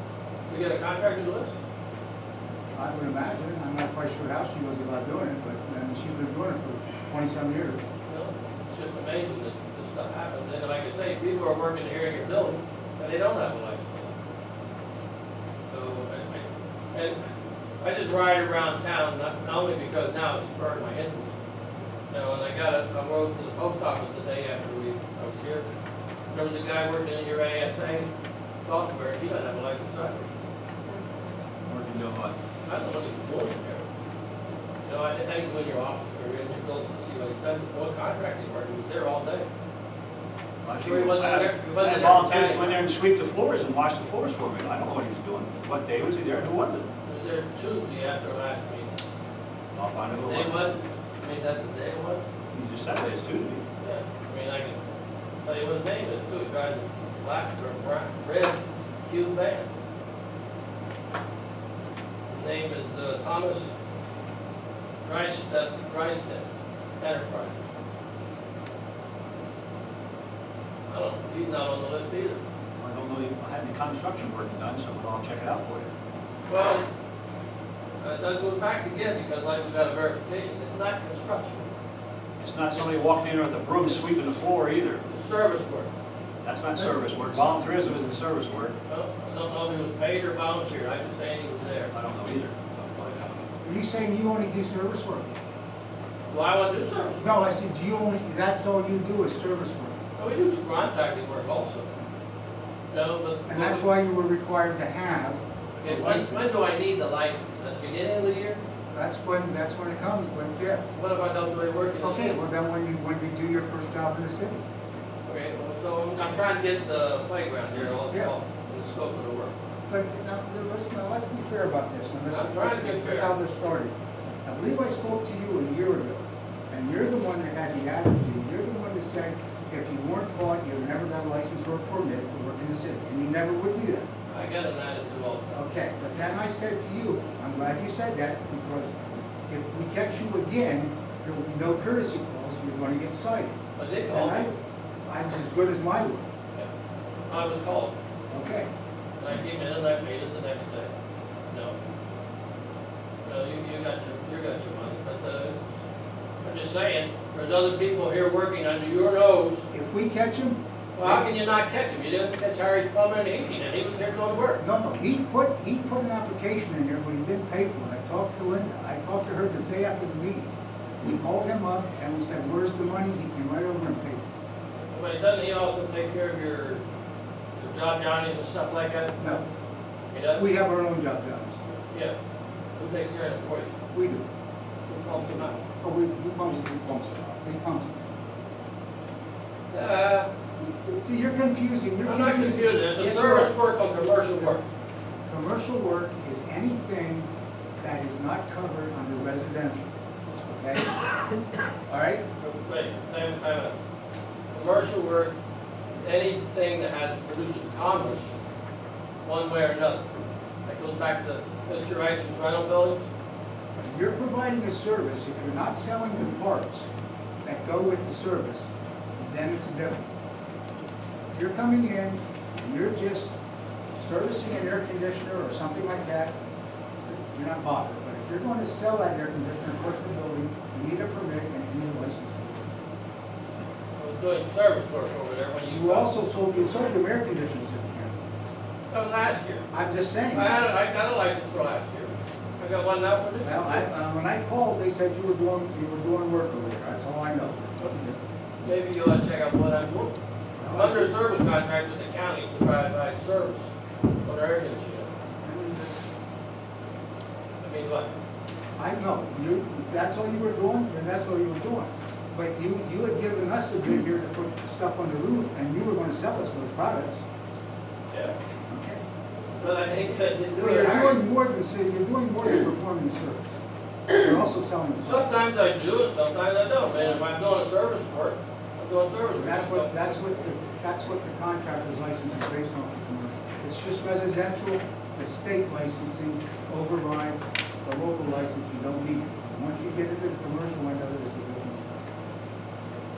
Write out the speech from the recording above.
We get a contractor to list? I would imagine, I'm not quite sure how she was about doing it, but, and she's been doing it for twenty-some years. No, it's just amazing that this stuff happens, and like I say, people are working here in your building, and they don't have a license. So, I- I- and I just ride around town, not, not only because now it's spurred my interest. You know, and I got a, I rode to the post office today after we, I was here, there was a guy working in your ASA software, he doesn't have a license either. Working no hot. I don't look at the board in there. You know, I didn't, I didn't go in your office or in your building to see what he's done, what contract he worked, he was there all day. Sure, he wasn't there- he wasn't I there. had volunteers go in there and sweep the floors and wash the floors for me. I don't know what he was doing. What day was he there? Who was it? He was there Tuesday after last meeting. I'll find out The who day it was. was, I mean, that's the day was, He just said it was Tuesday. yeah, I mean, I can tell you what his name is, too, he drives a black or brown, red Cuban van. His name is, uh, Thomas Rice, uh, Rice Enterprise. I don't, he's not on the list either. I don't know, if I had any construction work done, so I'll check it out for you. Well, it does go back again, because I have got a verification, it's not construction, It's not somebody walking in with a broom sweeping the floor either. it's service work. That's not service work. Volunteerism isn't service work. Well, I don't know if he was paid or volunteer, I'm just saying he was there. I don't know either. uh, I'll find out. Are you saying you only do service work? Well, I want to do service, work. No, I said, do you only, that's all you do is service work? Well, we do contracting work also. No, but. And that's why you were required to have a Okay, when, license? when do I need the license, at the beginning of the year? That's when, that's when it comes, when, yeah. What if I don't do any work in the Okay, city? well, then when you, when you do your first job in the city? Okay, well, so I'm, I'm trying to get the playground here, all, Yeah. all, in the scope of the work. But now, listen, now, let's be fair about this, and I'm trying to be this, this is fair. how this started. I believe I spoke to you a year ago, and you're the one that had the attitude, you're the one that said, if you weren't caught, you've never got a license or a permit to work in the city, and you never would do that. I got an attitude all the time. Okay, but then I said to you, I'm glad you said that, because if we catch you again, there will be no courtesy calls, you're gonna get cited. But they And called I, me. I was as good as my word, Yeah. I was called. okay? And I came in and I paid it the next day. No. No, you, you got your, you got your money, but, uh, I'm just saying, there's other people here working under your nose. If we catch him, Well, how can you not catch him? You didn't catch Harry Plummer in eighteen, and he was here going to work. No, no, he put, he put an application in there, but he didn't pay for it. I talked to Linda, I talked to her the day after the meeting. We called him up and we said, where's the money? He came right over and paid. But doesn't he also take care of your, your job Johnnies and stuff like that? No, He does? we have our own job jobs. Yeah. Who takes care of it for you? We do. Who pumps him out? Oh, we, we pumps it, we pumps it, we pumps Uh, it. See, you're confusing, you're confusing. I'm not confused. Yes, It's a you service are. work on commercial work. Commercial work is anything that is not covered under residential, okay? All right? Wait, time, time out. Commercial work, anything that has produces commerce, one way or another. That goes back to Mr. Rice's rental buildings. You're providing a service, if you're not selling the parts that go with the service, then it's different. If You're coming in, and you're just servicing an air conditioner or something like that, you're not bothered. But if you're going to sell that air conditioner across the building, you need a permit and you need a license. I was doing service work over there when you. You also sold, you sold your air conditioners to the county. That was last year. I'm just I saying. had, I got a license for last year. I got one now for this Well, I, year. uh, when I called, they said you were doing, you were doing work over there, that's all I know. Maybe you ought to check out what I'm doing. I'm under a service contract with the county to provide my service on air conditioning. I mean, what? I know, you, if that's all you were doing, then that's all you were doing. But you, you had given us the bid here to put stuff on the roof, and you were gonna sell us those products. Yeah. Okay. But I think that didn't do Well, it. you're Harry. doing more than, say, you're doing more than performing the service. You're also selling the service. Sometimes I do and sometimes I don't, man. If I'm doing a service work, I'm doing service work. That's what, that's what, the that's what the contractor's license is based on for commercial. It's just residential, the state licensing overrides the local license, you don't need it. Once you get into the commercial end of it, it's a